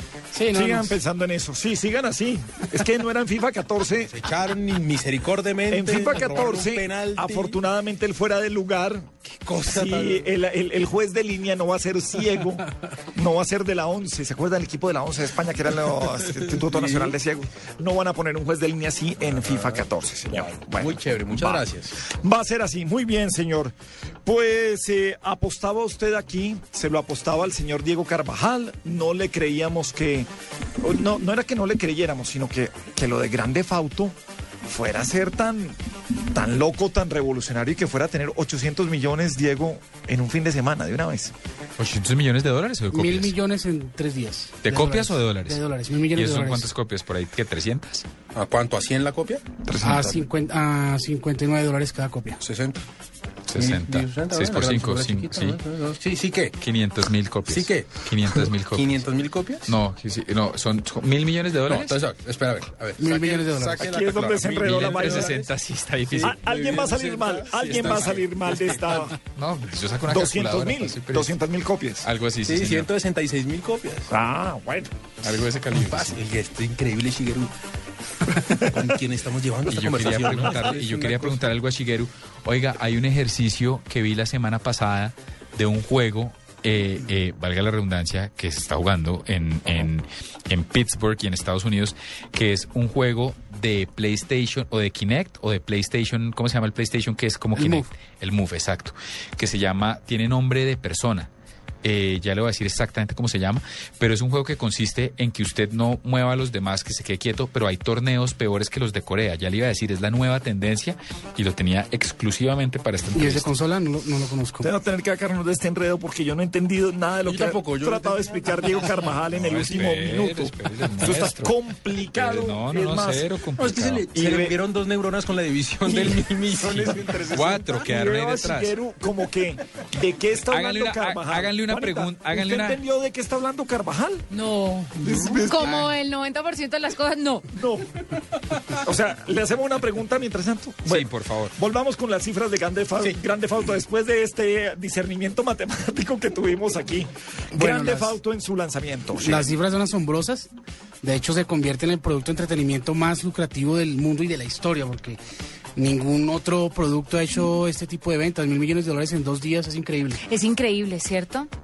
Sí, no, sigan no. pensando en eso. Sí, sigan así. Es que no eran FIFA 14. Se echaron y misericordiamente. En FIFA nos robaron un 14, penalti. afortunadamente el fuera del lugar. Qué cosa Sí, tan- el, el- el juez de línea no va a ser ciego, no va a ser de la 11. ¿Se acuerda del equipo de la 11 de España que era el Instituto Nacional de Ciegos? No van a poner un juez de línea así en FIFA 14, señor. Bueno, Muy chévere, muchas va. gracias. Va a ser así, muy bien, señor. Pues eh, apostaba usted aquí, se lo apostaba al señor Diego Carvajal, no le creíamos que, o no, no era que no le creyéramos, sino que, que lo de Grande Fauto fuera a ser tan, tan loco, tan revolucionario y que fuera a tener 800 millones, Diego, en un fin de semana, de una vez. 800 millones de dólares o de copias? Mil millones en tres días. ¿De, copias o de dólares? De dólares, mil ¿Y millones eso de son dólares. cuántas copias por ahí? ¿Qué? ¿300? ¿A cuánto? ¿A 100 la copia? A, 50, a 59 dólares cada copia. 60. 60. 6 por 5, sí. Sí, sí que. 500 mil copias. ¿Sí qué? 500 mil copias. 500 mil copias. No, sí, sí, no, son son mil millones de No, dólares. entonces, espera, a ver. A ver Mil millones de dólares. saque la Aquí es donde calculadora. se Mil enredó la millones de vaina. dólares. 360 sí está difícil. A- Ah, alguien va a salir mal, Sí, alguien está va a mal. salir mal de esta No, pues yo saco una 200 calculadora. mil, fácil, pero- 200 mil copias. Ah, Algo así, sí, Sí, señor. 166 mil copias. Ah, bueno. Algo de ese calibre. Fácil, el gesto increíble, Shigeru. ¿Con quién estamos llevando Y esta yo quería conversación? preguntarle, y yo quería preguntar algo a Shigeru. Oiga, hay un ejercicio que vi la semana pasada de un juego, eh, eh, valga la redundancia, que se está jugando en, en, en Pittsburgh y en Estados Unidos, que es un juego de PlayStation o de Kinect o de PlayStation, ¿cómo se llama el PlayStation? Que es como El Kinect. Move. El Move, exacto. Que se llama, tiene nombre de persona. Eh, ya le voy a decir exactamente cómo se llama, pero es un juego que consiste en que usted no mueva a los demás, que se quede quieto, pero hay torneos peores que los de Corea. Ya le iba a decir, es la nueva tendencia y lo tenía exclusivamente para este ¿Y es de consola? No, lo- no lo conozco. Usted va a tener que sacarnos de este enredo porque yo no he entendido nada de lo Yo que tampoco, ha yo no tratado de explicar Diego Carvajal en el No, último espere, minuto. espere, Esto está maestro. complicado. No, es no, no, más, cero No, es que se complicado. le, Y se le ve- vieron dos neuronas con la división del mil millones. entre Cuatro quedaron ahí veo a detrás. Shigeru como que, ¿de qué está hablando Háganle una- há- Carvajal? háganle una Juanita, pregunta, háganle ¿usted una- entendió de qué está hablando Carvajal? No. Como el 90% de las cosas, no. No. O sea, le hacemos una pregunta mientras tanto. sí, por favor. Volvamos con las cifras de Grande, Fa- Grande Fauto después de este discernimiento matemático que tuvimos aquí. Bueno, Grande las- Fauto en su lanzamiento. Las cifras son asombrosas. De hecho, se convierte en el producto de entretenimiento más lucrativo del mundo y de la historia, porque ningún otro producto ha hecho este tipo de ventas. Mil millones de dólares en dos días es increíble. Es increíble, ¿cierto?